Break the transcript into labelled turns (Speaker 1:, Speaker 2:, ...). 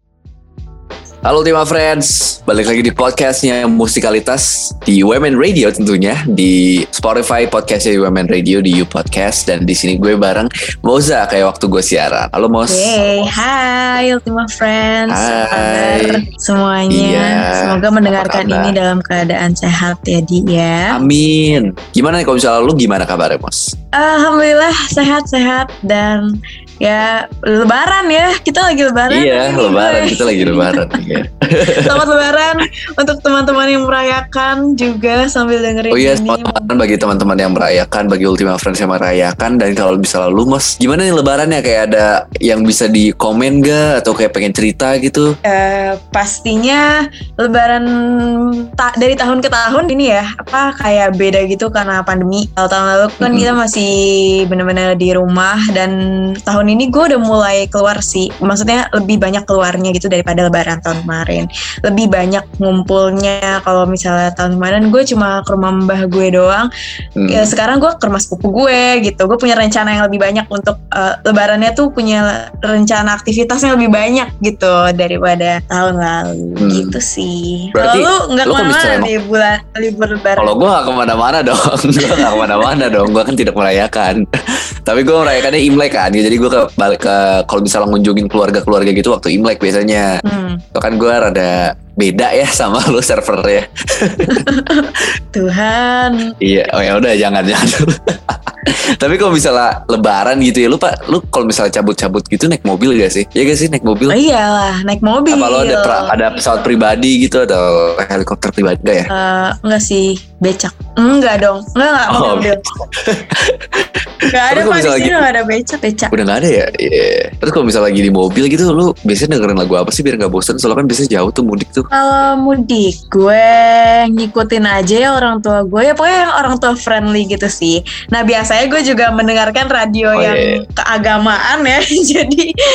Speaker 1: Halo Ultima Friends, balik lagi di podcastnya Musikalitas di Women Radio tentunya di Spotify podcastnya Women Radio di You Podcast dan di sini gue bareng Moza kayak waktu gue siaran. Halo Mos.
Speaker 2: Hey, hai Ultima Friends.
Speaker 1: Hai.
Speaker 2: Semuanya?
Speaker 1: Iya,
Speaker 2: Semoga mendengarkan ini dalam keadaan sehat ya Di ya.
Speaker 1: Amin. Gimana nih kalau misalnya lu gimana kabarnya Mos?
Speaker 2: Alhamdulillah sehat-sehat dan ya lebaran ya. Kita lagi lebaran.
Speaker 1: iya, lebaran
Speaker 2: gue.
Speaker 1: kita lagi lebaran. iya.
Speaker 2: Selamat lebaran untuk teman-teman yang merayakan juga sambil dengerin
Speaker 1: Oh iya,
Speaker 2: ini.
Speaker 1: selamat lebaran bagi teman-teman yang merayakan, bagi Ultima Friends yang merayakan dan kalau bisa lalu Mas, gimana nih lebarannya kayak ada yang bisa di komen gak atau kayak pengen cerita gitu?
Speaker 2: Eh, pastinya lebaran ta- dari tahun ke tahun ini ya apa kayak beda gitu karena pandemi kalau tahun lalu kan
Speaker 1: Mhm.
Speaker 2: kita masih benar-benar di rumah dan tahun ini gue udah mulai keluar sih. Maksudnya lebih banyak keluarnya gitu daripada lebaran tahun kemarin. Lebih banyak ngumpulnya. Kalau misalnya tahun kemarin gue cuma ke rumah mbah gue doang.
Speaker 1: Hmm.
Speaker 2: ya sekarang gue ke rumah sepupu gue gitu. Gue punya rencana yang lebih banyak untuk eh, lebarannya tuh punya rencana aktivitas yang lebih banyak gitu daripada tahun lalu.
Speaker 1: Hmm.
Speaker 2: gitu sih.
Speaker 1: Berarti
Speaker 2: kalau lu nggak ke
Speaker 1: mana-mana
Speaker 2: nih bulan libur lebaran?
Speaker 1: Kalau gue gak ke mana-mana dong, gue gak ke mana-mana dong, gue kan tidak merayakan. Tapi gue merayakannya Imlek kan, jadi gue ke balik ke kalau misalnya ngunjungin keluarga-keluarga gitu waktu Imlek biasanya.
Speaker 2: Hmm,
Speaker 1: kan gue rada beda ya sama lu servernya.
Speaker 2: Tuhan
Speaker 1: Iya, oh ya udah jangan jangan. Tapi kalau misalnya lebaran gitu ya, lu pak, lu kalau misalnya cabut-cabut gitu naik mobil gak sih? Iya gak sih naik mobil?
Speaker 2: oh iyalah naik mobil
Speaker 1: Apa lo ada pra- ada pesawat pribadi gitu atau helikopter pribadi gak ya?
Speaker 2: Eh, enggak sih becak enggak dong enggak enggak
Speaker 1: Oh.
Speaker 2: mobil enggak ada pak di
Speaker 1: misalnya
Speaker 2: sini
Speaker 1: gitu-
Speaker 2: nggak ada becak becak
Speaker 1: Udah gak ada ya? Iya. Terus kalau misalnya lagi di mobil gitu, lu biasanya dengerin lagu apa sih biar gak bosen? Soalnya kan biasanya jauh tuh mudik tuh.
Speaker 2: Kalau mudik gue ngikutin aja ya orang tua gue ya pokoknya yang orang tua friendly gitu sih. Nah biasanya gue juga mendengarkan radio
Speaker 1: Oh,
Speaker 2: yang
Speaker 1: iya.
Speaker 2: keagamaan ya. Jadi